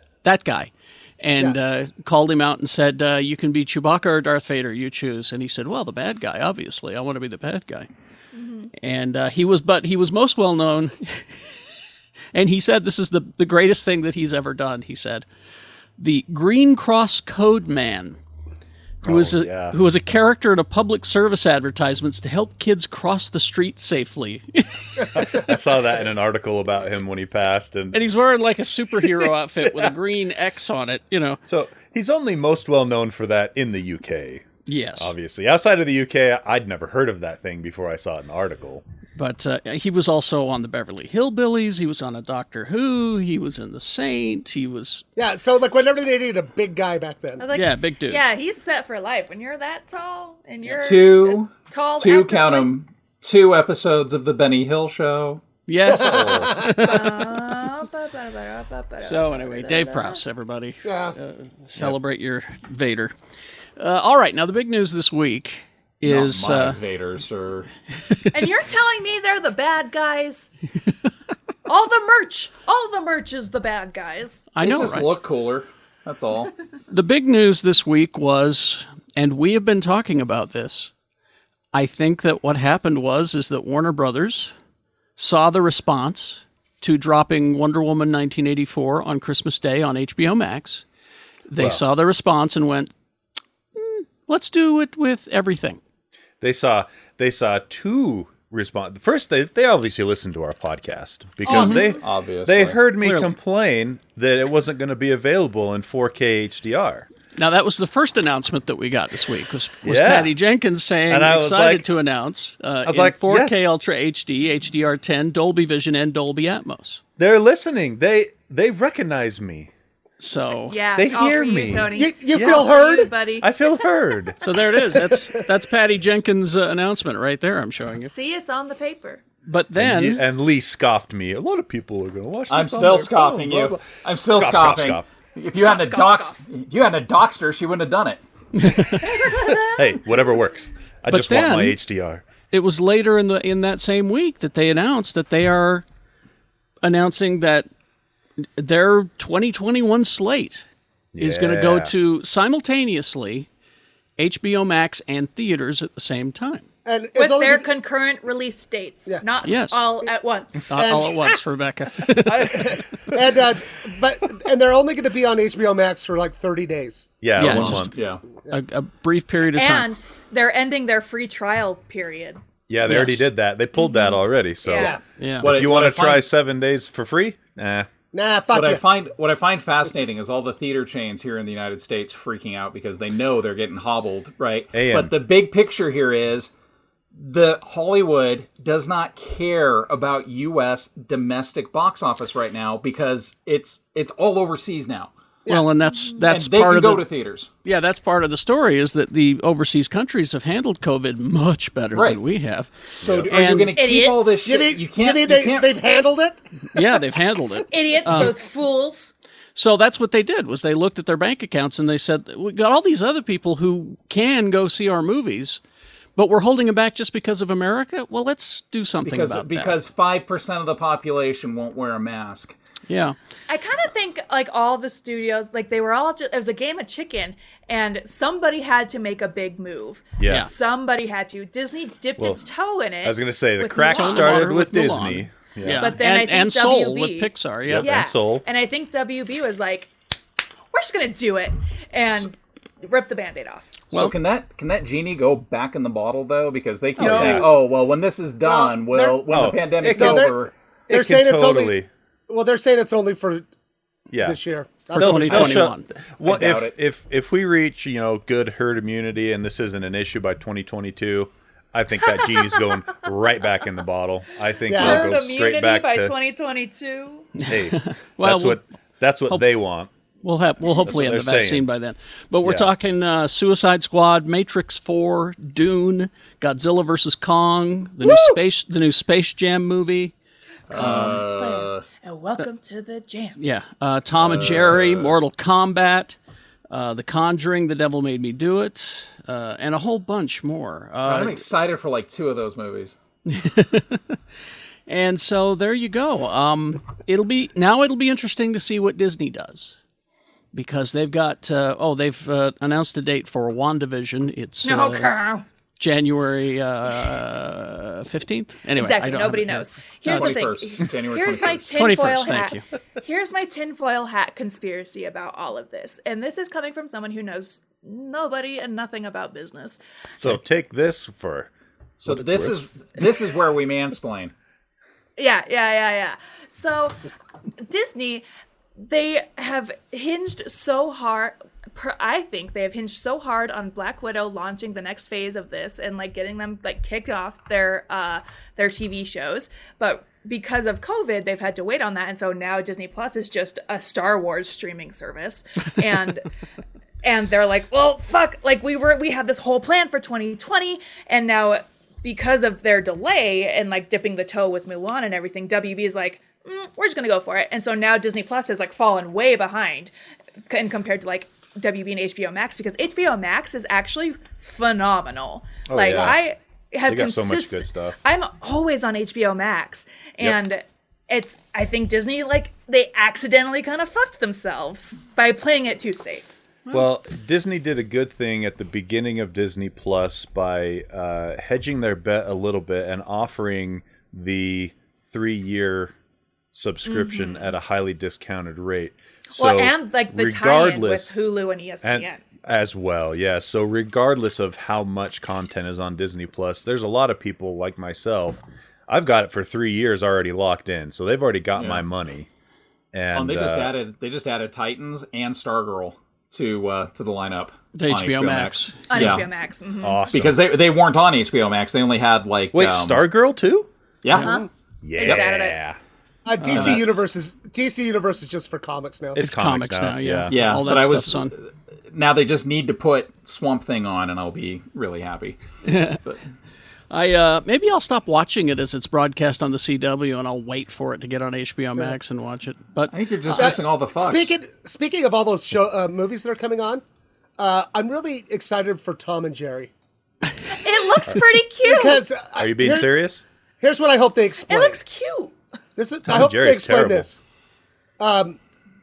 "That guy," and uh, called him out and said, uh, "You can be Chewbacca or Darth Vader, you choose." And he said, "Well, the bad guy, obviously. I want to be the bad guy." And uh, he was, but he was most well known. and he said, "This is the the greatest thing that he's ever done." He said, "The Green Cross Code Man." Who was a yeah. who was a character in a public service advertisements to help kids cross the street safely. I saw that in an article about him when he passed, and and he's wearing like a superhero outfit with a green X on it. You know, So he's only most well known for that in the UK, yes, obviously. Outside of the UK, I'd never heard of that thing before I saw an article. but uh, he was also on the Beverly Hillbillies. He was on a Doctor Who. He was in The Saint. He was yeah, so like whenever they needed a big guy back I then, was like, yeah, big dude. Yeah, he's set for life. When you're that tall and you're Two tall, two after count one- 'em, two episodes of the Benny Hill show. Yes. So so anyway, Dave Prouse, everybody, Uh, yeah, celebrate your Vader. Uh, all right, now the big news this week is Not my uh, Vader, sir. and you're telling me they're the bad guys. all the merch, all the merch is the bad guys. I know Just right? look cooler. That's all. the big news this week was, and we have been talking about this. I think that what happened was is that Warner Brothers saw the response to dropping Wonder Woman 1984 on Christmas Day on HBO Max. They saw the response and went, "Hmm, "Let's do it with everything." They saw they saw two respond. First, they they obviously listened to our podcast because they Obviously. they heard me Clearly. complain that it wasn't going to be available in 4K HDR. Now that was the first announcement that we got this week was, was Yeah. Patty Jenkins saying And I was excited like- to announce uh, was in like, 4K yes. Ultra HD, HDR10, Dolby Vision, and Dolby Atmos. They're listening. They they recognize me. So Yeah, They all hear for you, me. Tony. You, you All feel for you, heard? buddy. I feel heard. so there it is. That's that's Patty Jenkins' uh, announcement right there. I'm showing you. See, it's on the paper. But then You- and Lee scoffed me. A lot of people are going to watch this. I'm on still their scoffing phone, you. blah, blah. I'm still Scoff, scoff, scoffing. scoff. If you hadn't a scoff, dox, scoff. if you hadn't a doxter, she wouldn't have done it. Hey, whatever works. I But just want my then- HDR. it was later in the in that same week that they announced that they are announcing that their 2021 slate is going to go Yeah. to simultaneously HBO Max and theaters at the same time. And it's With only their be- concurrent release dates, not Yes. all at once. Not all at once, Rebecca. and uh, but and they're only going to be on HBO Max for like 30 days. Yeah, Yeah, one just- month. Yeah. a, a brief period of time. and they're ending their free trial period. Yeah, they already Yes. did that. They pulled that Mm-hmm. already. So Yeah. yeah. if you What want I to try find- seven days for free, eh, nah. Nah, fuck What I you. find what I find fascinating is all the theater chains here in the United States freaking out because they know they're getting hobbled, right? And- But the big picture here is the Hollywood does not care about US domestic box office right now because it's it's all overseas now. Well, and that's that's and they part can of go the, to theaters. yeah, that's part of the story is that the overseas countries have handled COVID much better Right. than we have. So are you And- going to keep all this You shit? mean, you can't. mean you they, can't- they've handled it? Yeah, they've handled it. Idiots, those fools. So that's what they did was they looked at their bank accounts and they said, "We got all these other people who can go see our movies, but we're holding them back just because of America. Well, let's do something because about that." because five percent of the population won't wear a mask. Yeah, I kind of think like all the studios, like they were all just, it was a game of chicken, and somebody had to make a big move. Yeah. Somebody had to. Disney dipped its toe in it. I was going to say the with crack Mulan. started Mulan with, with Mulan. Disney. yeah. But then and, I think and Soul WB with Pixar. Yeah, Yep. yeah. and Soul. And I think WB was like, we're just going to do it and rip the band aid off. so can that can that genie go back in the bottle though? Because they keep No. saying, "Oh well, when this is done, Well, they're- well, when Oh, the pandemic's it can- they're- over." They're It saying can it's only totally. well, they're saying it's only for Yeah. this year. for That's- They'll- they'll 2021. show- well, doubt if it. if if we reach you know good herd immunity and this isn't an issue by 2022, I think that genie's going right back in the bottle. I think Yeah. we'll Herd go straight immunity back by to 2022. hey. Well, that's what that's what they want. We'll have we'll hopefully what have the they're saying. vaccine by then. But we're Yeah. talking uh, Suicide Squad, Matrix Four, Dune, Godzilla versus Kong, the new space the new Space Jam movie. Slayer, and welcome to the jam. Yeah, uh, Tom and Jerry, Mortal Kombat, uh, The Conjuring, The Devil Made Me Do It, uh, and a whole bunch more. Uh, I'm excited for like two of those movies. and so there you go. Um, it'll be now. It'll be interesting to see what Disney does because they've got uh, oh they've uh, announced a date for Wandavision. It's No, uh, girl. January uh, 15th. Anyway, I Exactly. don't Nobody have it here. knows. Here's the thing. 21st, January Here's my 21st. tinfoil 21st, hat. thank Here's my tinfoil hat conspiracy about all of this. And this is coming from someone who knows nobody and nothing about business. So take this for So this is this is where we mansplain. Yeah, yeah, yeah, yeah. So Disney, they have hinged so hard. Per, I think they have hinged so hard on Black Widow launching the next phase of this and like getting them like kicked off their uh their TV shows, but because of COVID, they've had to wait on that, and so now Disney Plus is just a Star Wars streaming service, and and they're like, well, fuck, like we were we had this whole plan for 2020, and now because of their delay and like dipping the toe with Mulan and everything, WB is like, mm, we're just gonna go for it. And so now Disney Plus has like fallen way behind, c- and compared to like WB and HBO Max because HBO Max is actually phenomenal. like Oh, yeah. I have They got so much consist- good stuff. I'm always on HBO Max, and it's I think Disney like they accidentally kind of fucked themselves by playing it too safe. Well, Disney did a good thing at the beginning of Disney Plus by uh, hedging their bet a little bit and offering the three-year subscription at a highly discounted rate. So well, Mm-hmm. and like the tie-in with regardless, Hulu and E ESPN. and as well. Yeah. So regardless of how much content is on Disney Plus, there's a lot of people like myself. I've got it for three years already locked in, so they've already got my money. And Oh, and they just uh, added they just added Titans and Stargirl to uh, to the lineup The on HBO Max. on Yeah. HBO Max. mhm. awesome. because they they weren't on HBO Max. They only had like wait, um, Stargirl too? Yeah, Uh-huh. Yeah. just added it. Uh, Oh, DC Universe is uh, DC Universe is just for comics now. It's, It's comics, now, yeah. Yeah, All that but I was- stuff's on. now they just need to put Swamp Thing on, and I'll be really happy. I uh, maybe I'll stop watching it as it's broadcast on the CW, and I'll wait for it to get on HBO Max and watch it. But I think you're just missing all the fucks. Speaking speaking of all those show uh, movies that are coming on, uh, I'm really excited for Tom and Jerry It looks pretty cute. because uh, Are you being here's, serious? Here's what I hope they it explain. looks cute. This is, I and hope Jerry's they explain terrible. this. Um, Tom